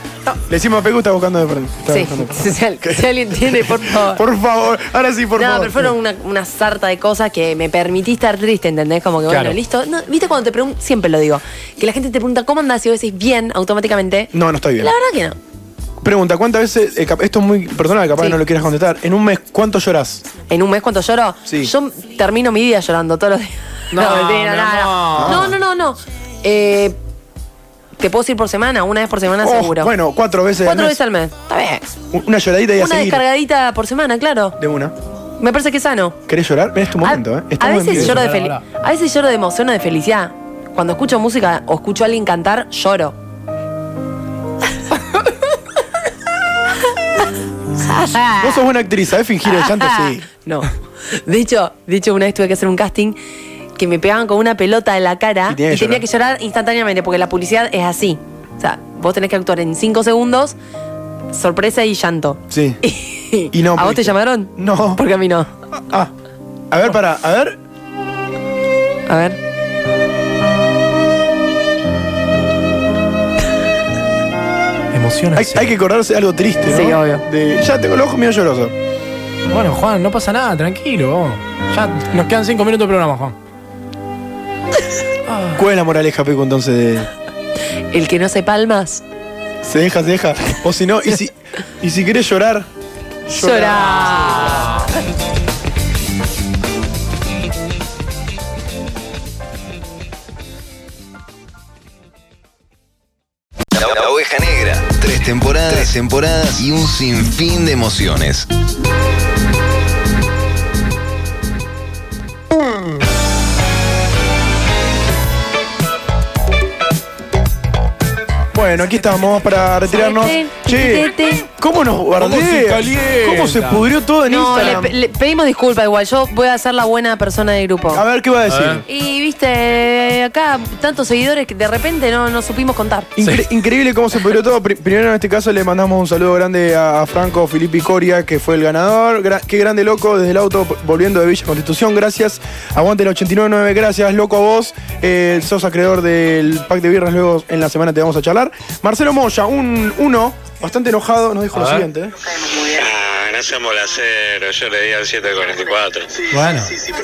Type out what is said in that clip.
Le decimos a Pecu, está buscando departamento. está Sí, buscando si, departamento. si al- si alguien tiene, por favor. Por favor, ahora sí, por no, favor. pero fueron una, una sarta de cosas que me permití estar triste, ¿entendés? Como que, Claro. bueno, listo. No, ¿Viste cuando te preguntan? Siempre lo digo. Que la gente te pregunta cómo andas y vos decís bien automáticamente. No, no estoy bien. La verdad que no. Pregunta, ¿cuántas veces, eh, cap- esto es muy personal, capaz Sí. que no lo quieras contestar, en un mes cuánto llorás? En un mes cuando lloro, Sí. yo termino mi día llorando todos los días. No, mentira, mi nada. amor. no, no, no, no. Eh, te puedo decir por semana, una vez por semana Oh, seguro. Bueno, cuatro veces Cuatro al mes. veces al mes. Está bien. Un- Una lloradita y a Una seguir. descargadita por semana, claro. De una. Me parece que es sano. ¿Querés llorar? Ven, es tu momento, ¿eh? A Estamos en veces vivo. lloro de feliz. A veces lloro de emoción o de felicidad. Cuando escucho música o escucho a alguien cantar, lloro. Vos sos buena actriz, ¿sabés fingir el llanto? Sí. No. De hecho, de hecho, una vez tuve que hacer un casting que me pegaban con una pelota en la cara Y y, tenía que tenía llorar. que llorar instantáneamente, porque la publicidad es así. O sea, vos tenés que actuar en cinco segundos, sorpresa y llanto. Sí. Y no ¿A vos te pudiste. llamaron? No. Porque a mí no. Ah. A ver, para, a ver. A ver. Emociona. Hay, hay que acordarse de algo triste, ¿no? Sí, obvio. De, ya tengo los ojos medio llorosos. Bueno, Juan, no pasa nada, tranquilo. vos. Ya nos quedan cinco minutos de programa, Juan. Ah. ¿Cuál es la moraleja, Peco, entonces? de- El que no se palmas, se deja, se deja. O si no, y si, y si querés llorar, llora. La, la oveja negra. Tres temporadas, tres temporadas y un sinfín de emociones. Bueno, aquí estamos para retirarnos. Che, ¿cómo nos guardé? ¿Cómo se pudrió todo en no, Instagram? le- le pedimos disculpas igual. Yo voy a ser la buena persona del grupo. A ver, ¿qué va a decir? Y viste, acá tantos seguidores que de repente no, no supimos contar. Incre- Increíble cómo se pudrió todo. Pri- Primero en este caso le mandamos un saludo grande a, a Franco Filippi Coria, que fue el ganador. Gra- qué grande loco desde el auto p- volviendo de Villa Constitución. Gracias. Aguante el 89.9. Gracias, loco a vos. Eh, sos acreedor del pack de birras. Luego en la semana te vamos a charlar. Marcelo Moya, un uno bastante enojado, nos dijo A lo ver. siguiente. ¿eh? Ah, no seamos la cero, yo le di al 744. Bueno.